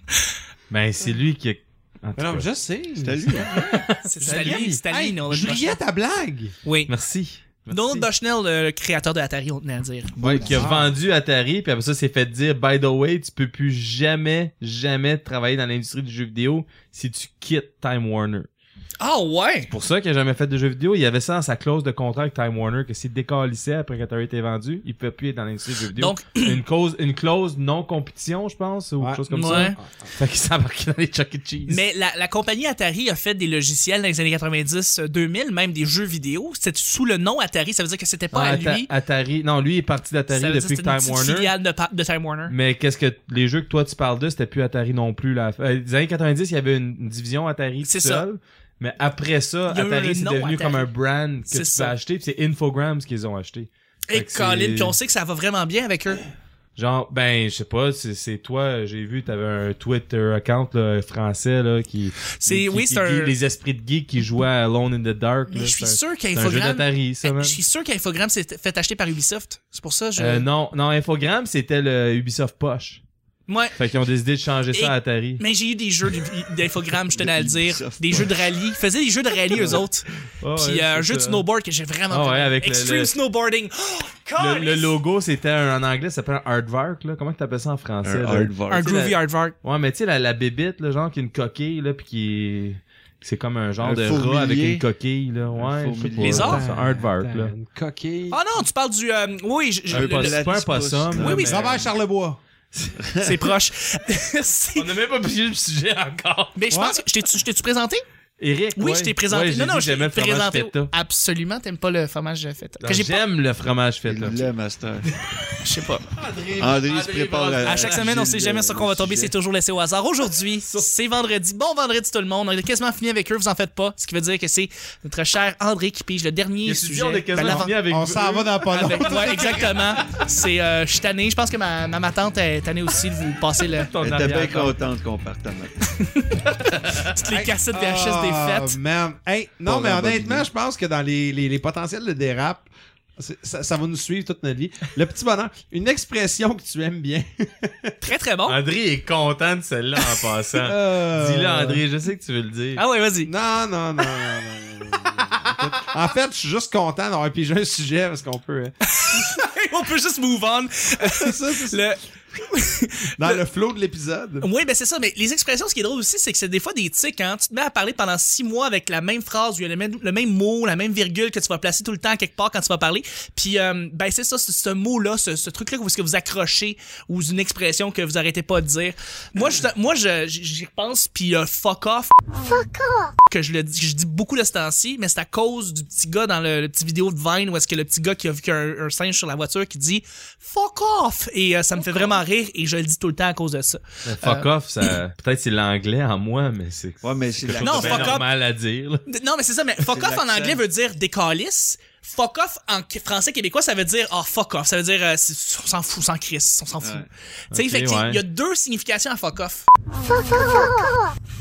Ben, c'est lui qui a... en tout Mais non, cas, mais je sais. C'est à lui. hein? Ah, C'est Stanley, Hey, Stanley, Nolan je riais à ta blague. Bushnell. Oui. Merci. Merci. Donald Bushnell, le créateur de Atari, on tenait à dire. Ouais, qui a Ah. vendu Atari, puis après ça, s'est fait dire, by the way, tu peux plus jamais, jamais travailler dans l'industrie du jeu vidéo si tu quittes Time Warner. Ah ouais! C'est pour ça qu'il a jamais fait de jeu vidéo. Il avait ça dans sa clause de contrat avec Time Warner que s'il décalissait après qu'Atari était vendu, il peut plus être dans l'industrie du jeu vidéo. Donc- une, cause, une clause non-compétition, je pense, ou Ouais. quelque chose comme Ouais. ça. Fait qu'il s'est embarqué dans les Chuck E. Cheese. Mais la, la compagnie Atari a fait des logiciels dans les années 90-2000, même des jeux vidéo. C'était sous le nom Atari, ça veut dire que c'était pas Ah, à Atta- lui. Atari. Non, lui, il est parti d'Atari Ça veut dire depuis que c'était une Time petite Warner. filiale de, pa- de Time Warner. Mais qu'est-ce que les jeux que toi tu parles de, c'était plus Atari non plus là. Euh, Les années 90, il y avait une une division Atari C'est seule. ça. Mais après ça, Il y a eu le Atari c'est nom devenu Atari. comme un brand que C'est tu ça. peux acheter, puis c'est Infogrames qu'ils ont acheté. Et Fait que Colin, c'est- puis on sait que ça va vraiment bien avec eux. Genre ben je sais pas, c'est- c'est toi, j'ai vu t'avais un Twitter account là, français là qui C'est- qui- oui, qui c'est un- guide les esprits de geek qui jouaient à Alone in the Dark. Mais là. je suis C'est un- sûr c'est un jeu qu'Infogramme. Eh, d'Atari, ça Je man. suis sûr qu'Infogramme s'est fait acheter par Ubisoft. C'est pour ça que je. Euh, non, non, Infogrames c'était le Ubisoft Poche. Ouais. Fait qu'ils ont décidé de changer Et- ça à Atari. Mais j'ai eu des jeux d'Ubi- d'Infogramme, je tenais à le dire. Ubisoft, Des jeux de rallye. Ils faisaient des jeux de rallye, eux autres. Ah, Puis ouais, euh, un c'est jeu de ça. snowboard que j'ai vraiment. Ah ouais, aimé. avec le- Extreme le- snowboarding. Oh, Le, God! le logo, c'était un- en anglais, ça s'appelle un hardvark, là. Comment que t'appelles ça en français? Un là? hardware. Un Tu sais, groovy la- hardware. Ouais, mais tu sais, la, la bébite, là, genre, qui a une coquille, là, pis qui est... C'est comme un genre Un de fourmilier. rat avec une coquille, là. Un Ouais, je sais fourmilier. pas. Les Attends, arts? c'est Un hardvark, là. Une coquille. Ah non, tu parles du. euh, oui, je- je- Un le- possum. le- C'est pas un possum. platypus, là, oui, mais- Ça va, Charlebois. c'est proche. Merci. On n'a même pas pris le sujet encore. Mais je pense que. Je t'ai- je t'ai-tu présenté? Eric, Oui, ouais. je t'ai présenté. Ouais, j'ai non, non, dit, je j'aimais t'ai le fromage présenté. feta. Absolument, t'aimes pas le fromage feta. Non, Que j'ai pas- J'aime le fromage feta. Il l'a, master. Je sais pas. André, il se prépare À chaque semaine, on sait jamais sur quoi on va tomber, c'est toujours laissé au hasard. Aujourd'hui, c'est vendredi. Bon vendredi tout le monde. On a quasiment fini avec eux, vous en faites pas. Ce qui veut dire que c'est notre cher André qui pige le dernier sujet. on est Ben, l'avant- quasiment fini avec On s'en va dans pas avec- longtemps. ouais, exactement. C'est euh, je suis tanné. Je pense que ma, ma, ma tante est tannée aussi de vous passer le, ton Elle était bien arrière-plan. contente qu'on parte à matin. toutes les cassettes VHS des Ah, fêtes. man. Hey, non, Pas mais vraiment bonne honnêtement, idée. je pense que dans les, les, les potentiels de dérap, c'est- ça, ça va nous suivre toute notre vie. Le petit bonheur, une expression que tu aimes bien. Très très bon. André est content de celle-là en passant. Euh, Dis-le, André, je sais que tu veux le dire. Ah ouais, vas-y. Non, non, non, non, non, non, non. En fait, je suis juste content d'avoir pigé un sujet parce qu'on peut. hein. on peut juste move on. C'est ça, c'est ça. Le, Dans le flow de l'épisode. Oui, ben c'est ça. Mais les expressions, ce qui est drôle aussi, c'est que c'est des fois des tics. Hein. Tu te mets à parler pendant six mois avec la même phrase, où il y a le même, le même mot, la même virgule que tu vas placer tout le temps quelque part quand tu vas parler. Puis, euh, ben c'est ça, ce, ce mot-là, ce, ce truc-là que vous, que vous accrochez ou une expression que vous arrêtez pas de dire. Moi, je, moi, je, j'y repense. Puis, euh, fuck off. Fuck off. Que je le dis, je dis beaucoup de ce temps-ci, mais c'est à cause du petit gars dans le, le petit vidéo de Vine où est-ce que le petit gars qui a vu qu'un un singe sur la voiture qui dit fuck off. Et euh, ça me fait vraiment rire et je le dis tout le temps à cause de ça. Mais fuck off, ça... peut-être c'est l'anglais en moi, mais c'est Ouais, mais c'est la- quelque Non, chose de bien fuck up. normal à dire. là. D- Non, mais c'est ça, mais fuck C'est off en l'accent. anglais veut dire décalisse. Fuck off en qu- français québécois, ça veut dire oh fuck off. Ça veut dire euh, c'est- on s'en fout, on s'en crisse, on s'en fout. Ouais. Tu sais, Ok, fait qu'il ouais. y a deux significations à fuck off. Tu